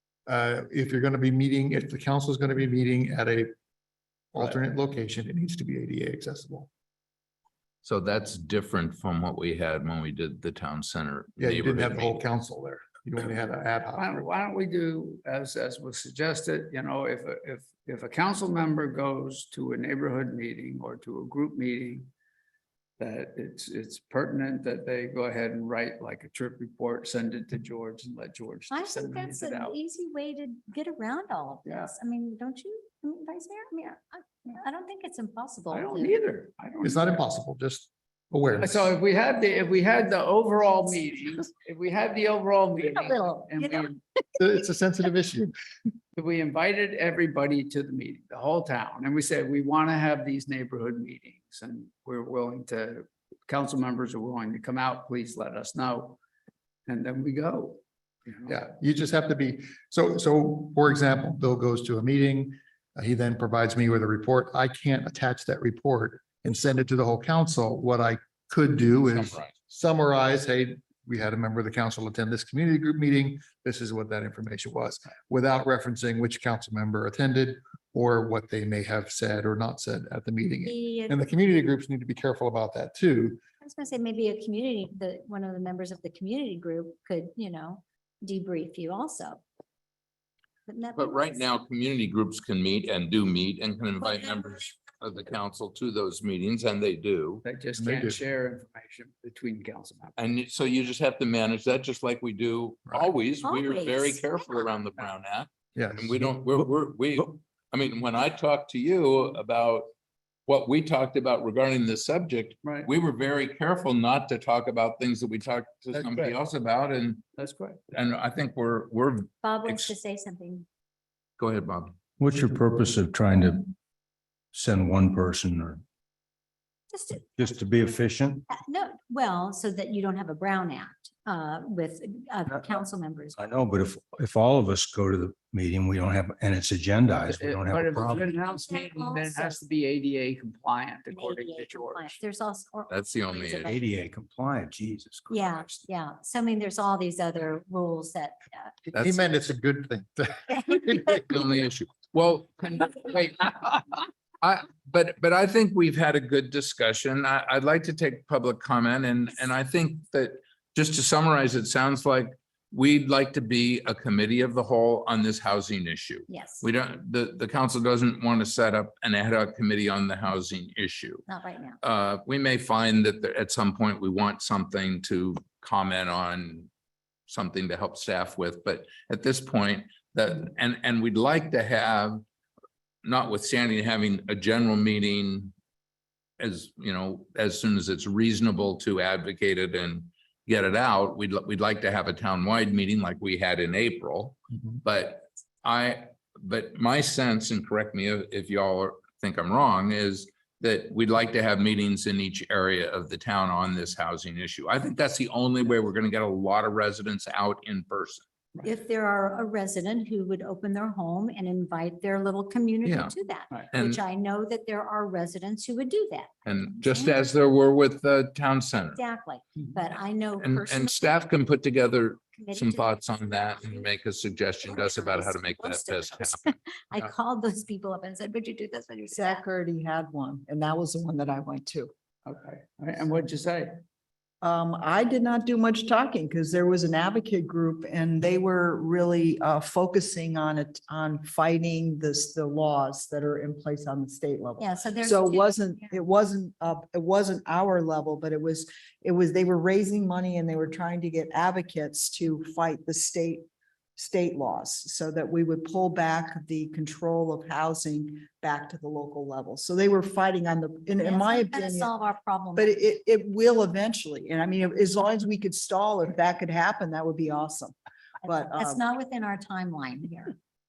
Uh, if you're going to be meeting, if the council is going to be meeting at a alternate location, it needs to be ADA accessible. So that's different from what we had when we did the town center. Yeah, you didn't have neighborhood the whole meeting. council there. You only had an ad hoc. Why don't, why don't we do as, as was suggested, you know, if, a- if, if a council member goes to a neighborhood meeting or to a group meeting. That it's, it's pertinent that they go ahead and write like a trip report, send it to George and let George. I think disseminate that's it an out. easy way to get around all of Yeah. this. I mean, don't you, I mean, Vice Mayor? I mean, I, I don't think it's impossible. I don't to- either. I don't. It's not either. impossible, just awareness. So if we had the, if we had the overall meeting, if we had the overall Be meeting. A little, And you know, we It's a sensitive issue. we invited everybody to the meeting, the whole town, and we said, we want to have these neighborhood meetings and we're willing to, council members are willing to come out, please let us know. And then we go. you know? Yeah, you just have to be, so, so, for example, Bill goes to a meeting. uh, He then provides me with a report. I can't attach that report and send it to the whole council. What I could do is Summarize. summarize, hey, we had a member of the council attend this community group meeting. This is what that information was, without referencing which council member attended or what they may have said or not said at the meeting. be a- And the community groups need to be careful about that too. I was gonna say, maybe a community, the, one of the members of the community group could, you know, debrief you also. Wouldn't that be But right nice? now, community groups can meet and do meet and can invite then- members of the council to those meetings and they do. They just They do. can't share information between council members. And so you just have to manage that just like we do Right. always. We are very Always, careful around the Brown Act. Yes. And we don't, we're, we're, we, I mean, when I talked to you about what we talked about regarding this subject, Right, we were very careful not to talk about things that we talked to That's somebody correct. else about and, that's correct. and I think we're, we're, Bob wants to ex- say something. go ahead, Bob. What's your purpose of trying to send one person or Just, to- just to be efficient? uh, no, well, so that you don't have a Brown Act uh, with uh, No, no. council members. I know, but if, if all of us go to the meeting, we don't have, and it's agendized, we don't But have a if it's problem. an house meeting, then it Also- has to be ADA compliant and according ADA to compliant. George. There's also, or- That's the only It's a issue. ADA compliant, Jesus yeah, Christ. yeah. So I mean, there's all these other rules that. uh, He That's- meant it's a good thing. Mhm. The Only issue. Well, can- wait, I, but, but I think we've had a good discussion. I, I'd like to take public comment and, and I think that just to summarize, it sounds like we'd like to be a committee of the whole on this housing issue. Yes, We don't, the, the council doesn't want to set up an ad hoc committee on the housing issue. not right now. Uh, we may find that there- at some point we want something to comment on, something to help staff with, but at this point, that, and, and we'd like to have, notwithstanding having a general meeting as, you know, as soon as it's reasonable to advocate it and get it out, we'd, li- we'd like to have a townwide meeting like we had in April. Mhm. But I, but my sense, and correct me if if y'all are- think I'm wrong, is that we'd like to have meetings in each area of the town on this housing issue. I think that's the only way we're gonna get a lot of residents out in person. If there are a resident who would open their home and invite their little community Yeah. to that. And, Which I know that there are residents who would do that, and just as there were with the town center. exactly, but I know. And, personally and staff can put together committed some to thoughts this. on that and make a suggestion to us about how to make that Most of best those. happen. I Yeah. called those people up and said, would you do this? Would you do that?" Zach already had one, and that was the one that I went to. Okay, All right, and what'd you say? Um, I did not do much talking because there was an advocate group and they were really uh focusing on it, on fighting this, the laws that are in place on the state level. Yeah, so there's. So it two- wasn't, yeah. it wasn't up, it wasn't our level, but it was, it was, they were raising money and they were trying to get advocates to fight the state, state laws so that we would pull back the control of housing back to the local level. So they were fighting on the, in, That's in my not gonna opinion. Solve our problem. But it, it- it will eventually. And I mean, as long as we could stall, if that could happen, that would be awesome. but, That's um, not within our timeline here.